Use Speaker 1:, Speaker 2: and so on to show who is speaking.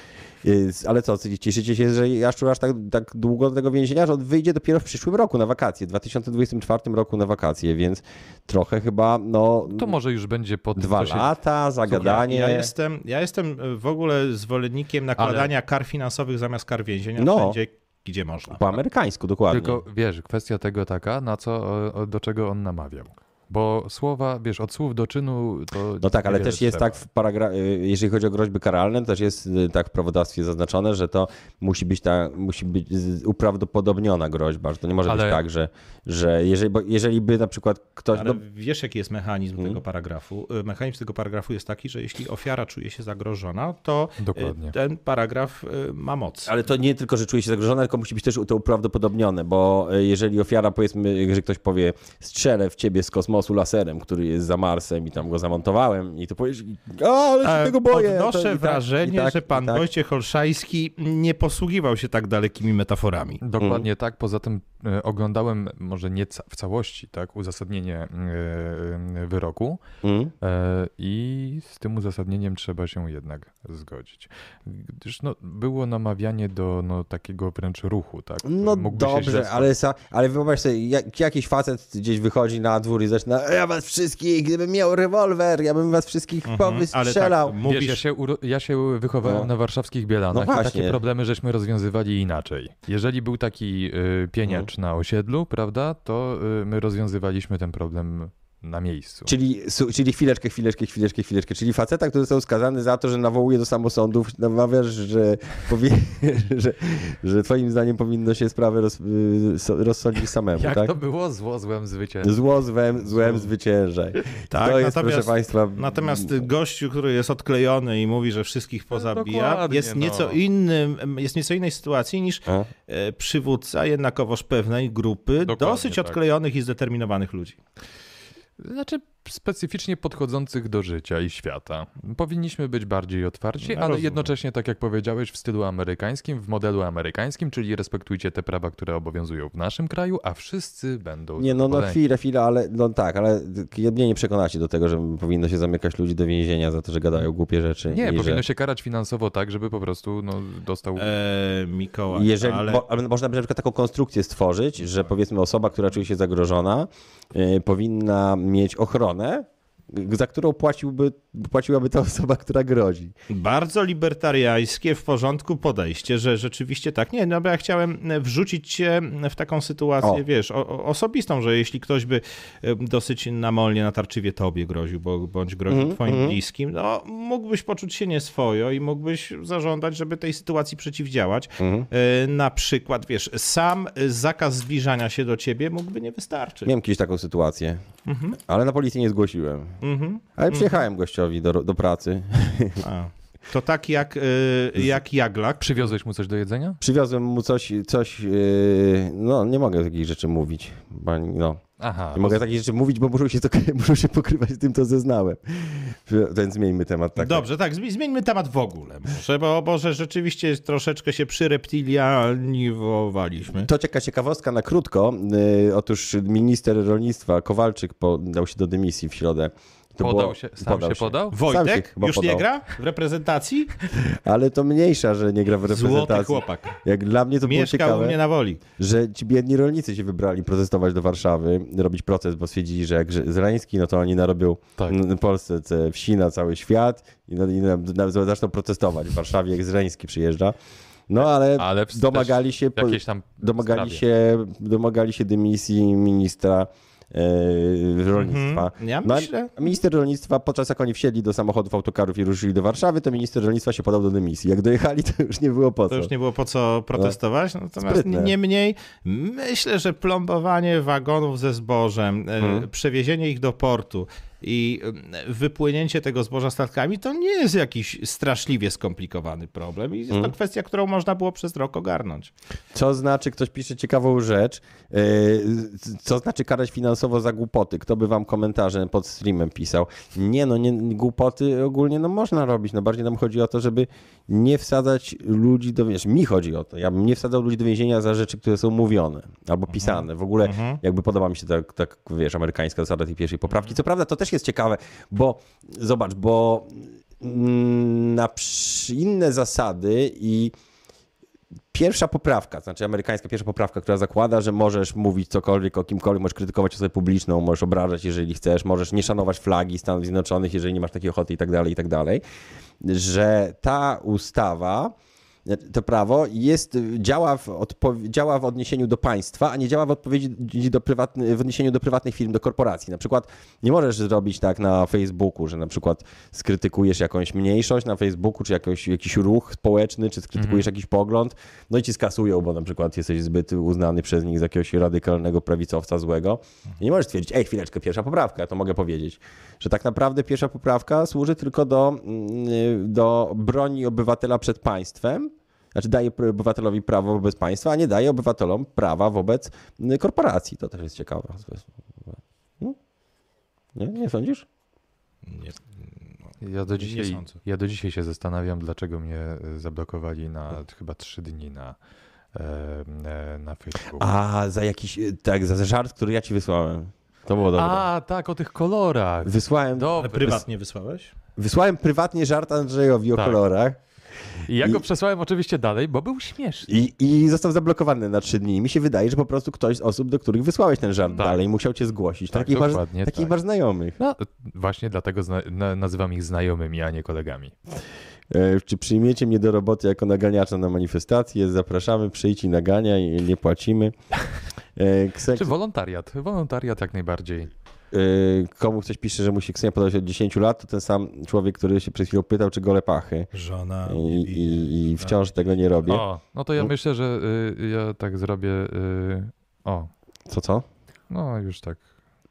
Speaker 1: Jest, Y, Ale co, cieszycie się, że Jaszczur aż tak, tak długo do tego więzienia, że on wyjdzie dopiero w przyszłym roku na wakacje, w 2024 roku na wakacje, więc trochę chyba, no,
Speaker 2: To może już będzie po tym,
Speaker 1: dwa
Speaker 2: co się...
Speaker 1: lata, zagadanie.
Speaker 3: Ja jestem, ja jestem w ogóle zwolennikiem nakładania kar finansowych zamiast kar więzienia
Speaker 1: No.
Speaker 3: wszędzie, gdzie można.
Speaker 1: Po amerykańsku, dokładnie.
Speaker 2: Tylko wiesz, kwestia tego taka, na co, o- o- do czego on namawiał. Bo słowa, wiesz, od słów do czynu to.
Speaker 1: No tak, ale
Speaker 2: niewiele
Speaker 1: też jest
Speaker 2: trzeba.
Speaker 1: tak, w paragra- y, jeżeli chodzi o groźby karalne, też jest y, tak w prawodawstwie zaznaczone, że to musi być, ta, musi być z- uprawdopodobniona groźba, że to nie może
Speaker 2: Ale-
Speaker 1: być tak, że, że jeżeli, bo jeżeli by na przykład ktoś...
Speaker 3: Ale
Speaker 1: no,
Speaker 3: wiesz, jaki jest mechanizm
Speaker 1: Hmm?
Speaker 3: tego paragrafu? Y, Mechanizm tego paragrafu jest taki, że jeśli ofiara czuje się zagrożona, to y,
Speaker 2: Dokładnie.
Speaker 3: ten paragraf y, ma moc.
Speaker 1: Ale to nie tylko, że czuje się zagrożona, tylko musi być też to uprawdopodobnione, bo e, jeżeli ofiara, powiedzmy, że ktoś powie, strzelę w ciebie z lamusu laserem, który jest za Marsem i tam go zamontowałem i to powiesz, a, ale się
Speaker 3: E,
Speaker 1: tego boję.
Speaker 3: Odnoszę
Speaker 1: to, i tak,
Speaker 3: wrażenie,
Speaker 1: i tak,
Speaker 3: że pan
Speaker 1: i tak.
Speaker 3: Wojciech Olszajski nie posługiwał się tak dalekimi metaforami.
Speaker 2: Dokładnie
Speaker 1: Mm.
Speaker 2: tak. Poza tym e, oglądałem może nie ca- w całości tak uzasadnienie e, wyroku
Speaker 1: Mm.
Speaker 2: e, i z tym uzasadnieniem trzeba się jednak zgodzić. Gdyż no, było namawianie do no, takiego wręcz ruchu, tak?
Speaker 1: No
Speaker 2: Mógłby się źle
Speaker 1: dobrze, ale, sa, ale wyobraź sobie, jak, jakiś facet gdzieś wychodzi na dwór i zaczyna, ja was wszystkich, gdybym miał rewolwer, ja bym was wszystkich powystrzelał.
Speaker 3: Mhm, Ale tak,
Speaker 2: Mówisz... Wiesz, ja
Speaker 3: mówisz,
Speaker 2: się, uro- ja się wychowałem
Speaker 1: No.
Speaker 2: na warszawskich Bielanach
Speaker 1: No
Speaker 2: i
Speaker 1: właśnie.
Speaker 2: takie problemy żeśmy rozwiązywali inaczej. Jeżeli był taki y, pieniacz
Speaker 1: No.
Speaker 2: na osiedlu, prawda, to y, my rozwiązywaliśmy ten problem na miejscu.
Speaker 1: Czyli, su- czyli chwileczkę, chwileczkę, chwileczkę, chwileczkę. Czyli faceta, który został skazany za to, że nawołuje do samosądów, namawiasz, że, powie, że, że twoim zdaniem powinno się sprawę roz, y, so- rozsądzić samemu,
Speaker 2: Jak
Speaker 1: tak?
Speaker 2: to było? Zło złem zwycięstwo.
Speaker 1: Zło złem, złem zwyciężaj.
Speaker 3: Tak,
Speaker 1: to jest,
Speaker 3: natomiast-
Speaker 1: proszę państwa...
Speaker 3: Natomiast gościu, który jest odklejony i mówi, że
Speaker 1: No,
Speaker 3: wszystkich pozabija,
Speaker 2: dokładnie,
Speaker 3: jest
Speaker 2: no.
Speaker 3: nieco innym, jest nieco innej sytuacji niż
Speaker 1: A?
Speaker 3: e, przywódca jednakowoż pewnej grupy
Speaker 2: Dokładnie
Speaker 3: dosyć
Speaker 2: tak.
Speaker 3: odklejonych i zdeterminowanych ludzi.
Speaker 2: Znaczy specyficznie podchodzących do życia i świata. Powinniśmy być bardziej otwarci,
Speaker 3: No,
Speaker 2: ale
Speaker 3: rozumiem.
Speaker 2: jednocześnie, tak jak powiedziałeś, w stylu amerykańskim, w modelu amerykańskim, czyli respektujcie te prawa, które obowiązują w naszym kraju, a wszyscy będą
Speaker 1: Nie, no, no
Speaker 2: zadowoleni.
Speaker 1: chwilę, chwilę, ale no tak, ale mnie nie przekonacie do tego, że powinno się zamykać ludzi do więzienia za to, że gadają głupie rzeczy.
Speaker 2: Nie,
Speaker 1: i
Speaker 2: powinno
Speaker 1: że...
Speaker 2: się karać finansowo tak, żeby po prostu no, dostał.
Speaker 3: E, Mikołaj,
Speaker 1: Jeżeli,
Speaker 3: ale...
Speaker 1: bo, ale można by na przykład taką konstrukcję stworzyć, że powiedzmy osoba, która czuje się zagrożona, y, powinna mieć ochronę, y, za którą płaciłby, płaciłaby ta osoba, która grozi.
Speaker 3: Bardzo libertariańskie w porządku podejście, że rzeczywiście tak. Nie, no bo ja chciałem wrzucić cię e, w taką sytuację,
Speaker 1: O.
Speaker 3: wiesz, o, o- osobistą, że jeśli ktoś by em, dosyć namolnie, natarczywie tobie groził, bo, bądź groził twoim bliskim, no mógłbyś poczuć się nieswojo i mógłbyś zażądać, żeby tej sytuacji przeciwdziałać. E, Na przykład, wiesz, sam zakaz zbliżania się do ciebie mógłby nie wystarczyć.
Speaker 1: Miałem kiedyś taką sytuację,
Speaker 3: Mhm.
Speaker 1: ale na policję nie zgłosiłem. Ale przyjechałem gościowi do, do pracy,
Speaker 3: A. To tak jak, e, jak Jaglak.
Speaker 2: Przywiozłeś mu coś do jedzenia?
Speaker 1: przywiozłem mu coś, coś y, no nie mogę takich rzeczy mówić, bo no.
Speaker 2: Aha.
Speaker 1: Nie mogę takich rzeczy mówić, bo muszą się, to, muszą się pokrywać z tym, co zeznałem. Więc zmieńmy temat. Tak,
Speaker 3: Dobrze, tak, zmi- zmieńmy temat w ogóle. Może, bo, bo że rzeczywiście troszeczkę się przyreptilianiwowaliśmy.
Speaker 1: To cieka ciekawostka na krótko. Yy, otóż minister rolnictwa Kowalczyk podał się do dymisji w środę. To
Speaker 2: podał
Speaker 1: było-
Speaker 2: się, sam się podał?
Speaker 1: Sam się
Speaker 3: Wojtek
Speaker 1: chyba
Speaker 3: już
Speaker 1: podał.
Speaker 3: nie gra w reprezentacji?
Speaker 1: Ale to mniejsza, że nie gra w
Speaker 3: Złoty
Speaker 1: reprezentacji.
Speaker 3: chłopak.
Speaker 1: Jak dla mnie to było
Speaker 3: Mieszkał u
Speaker 1: ciekawe,
Speaker 3: mnie na woli.
Speaker 1: że ci biedni rolnicy się wybrali protestować do Warszawy, robić proces, bo stwierdzili, że jak Grze- Zeleński, no to oni narobią
Speaker 2: Tak.
Speaker 1: n- Polsce te wsi na cały świat i, no, i na, na, zaczną protestować w Warszawie, jak Zeleński przyjeżdża. No ale,
Speaker 2: Ale w-
Speaker 1: domagali
Speaker 2: też
Speaker 1: się... po-
Speaker 2: Jakieś tam
Speaker 1: domagali
Speaker 2: sprawie.
Speaker 1: się, domagali się dymisji ministra e, rolnictwa.
Speaker 3: Mhm. Ja
Speaker 1: No, a
Speaker 3: myślę-
Speaker 1: Minister rolnictwa, podczas jak oni wsiedli do samochodów autokarów i ruszyli do Warszawy, to minister rolnictwa się podał do dymisji. Jak dojechali, to już nie było po co.
Speaker 3: To już nie było po co protestować, natomiast
Speaker 1: Sprytne.
Speaker 3: niemniej myślę, że plombowanie wagonów ze zbożem, e,
Speaker 1: Mhm.
Speaker 3: przewiezienie ich do portu i e, wypłynięcie tego zboża statkami to nie jest jakiś straszliwie skomplikowany problem i jest
Speaker 1: Mhm.
Speaker 3: to kwestia, którą można było przez rok ogarnąć.
Speaker 1: Co znaczy, ktoś pisze ciekawą rzecz, e, co znaczy karać finansowo za głupoty? Kto by wam komentarze pod streamem pisał? Nie no, nie, głupoty ogólnie no można robić, no bardziej nam chodzi o to, żeby nie wsadzać ludzi do, wiesz, mi chodzi o to, ja bym nie wsadzał ludzi do więzienia za rzeczy, które są mówione albo pisane. W ogóle jakby podoba mi się tak, tak, wiesz, amerykańska zasada tej pierwszej poprawki. Co prawda to też jest ciekawe, bo zobacz, bo mm, na przy- inne zasady i Pierwsza poprawka, znaczy amerykańska pierwsza poprawka, która zakłada, że możesz mówić cokolwiek o kimkolwiek, możesz krytykować osobę publiczną, możesz obrażać, jeżeli chcesz, możesz nie szanować flagi Stanów Zjednoczonych, jeżeli nie masz takiej ochoty i tak dalej, i tak dalej, że ta ustawa, to prawo jest, działa w, odpo- działa w odniesieniu do państwa, a nie działa w, odpowiedzi do prywatny, w odniesieniu do prywatnych firm, do korporacji. Na przykład nie możesz zrobić tak na Facebooku, że na przykład skrytykujesz jakąś mniejszość na Facebooku, czy jakąś, jakiś ruch społeczny, czy skrytykujesz jakiś pogląd, no i ci skasują, bo na przykład jesteś zbyt uznany przez nich za jakiegoś radykalnego prawicowca złego. I nie możesz stwierdzić, ej, chwileczkę, pierwsza poprawka, to mogę powiedzieć, że tak naprawdę pierwsza poprawka służy tylko do, mm, do broni obywatela przed państwem, znaczy daje pr- obywatelowi prawo wobec państwa, a nie daje mm, obywatelom prawa wobec y, korporacji. To też jest ciekawe. Nie, nie sądzisz?
Speaker 3: Nie,
Speaker 2: Ja do, dzisiaj,
Speaker 3: sądzę.
Speaker 2: ja do dzisiaj się zastanawiam, dlaczego mnie y, zablokowali na chyba trzy dni na, e, e, na Facebooku.
Speaker 1: A, za jakiś, tak, za żart, który ja ci wysłałem. To było dobre.
Speaker 2: A, tak, o tych kolorach.
Speaker 1: Wysłałem,
Speaker 2: Dobry.
Speaker 3: Ale prywatnie wysłałeś?
Speaker 1: wysłałem prywatnie żart Andrzejowi o
Speaker 2: Tak.
Speaker 1: kolorach
Speaker 2: I ja go
Speaker 1: I-
Speaker 2: przesłałem oczywiście dalej, bo był śmieszny.
Speaker 1: i, i został zablokowany na trzy dni. Mi się wydaje, że po prostu ktoś z osób, do których wysłałeś ten żart
Speaker 2: Tak.
Speaker 1: dalej, musiał cię zgłosić.
Speaker 2: Tak,
Speaker 1: Takich masz,
Speaker 2: dokładnie
Speaker 1: takich
Speaker 2: tak.
Speaker 1: masz znajomych.
Speaker 2: No, właśnie dlatego zna- na- nazywam ich znajomymi, a nie kolegami.
Speaker 1: E, Czy przyjmiecie mnie do roboty jako naganiacza na manifestację? Zapraszamy, przyjdź i naganiaj, nie płacimy. E, Ksek,
Speaker 2: Czy wolontariat? Wolontariat jak najbardziej.
Speaker 1: e, komu ktoś pisze, że musi Ksenia podać od 10 lat, to ten sam człowiek, który się przed chwilą pytał, czy gole pachy.
Speaker 3: Żona.
Speaker 1: I,
Speaker 3: nie bije.
Speaker 1: i, i wciąż tego nie robię.
Speaker 2: O, no to ja
Speaker 1: No.
Speaker 2: myślę, że y, ja tak zrobię. Y, o,
Speaker 1: Co, co?
Speaker 2: no już tak.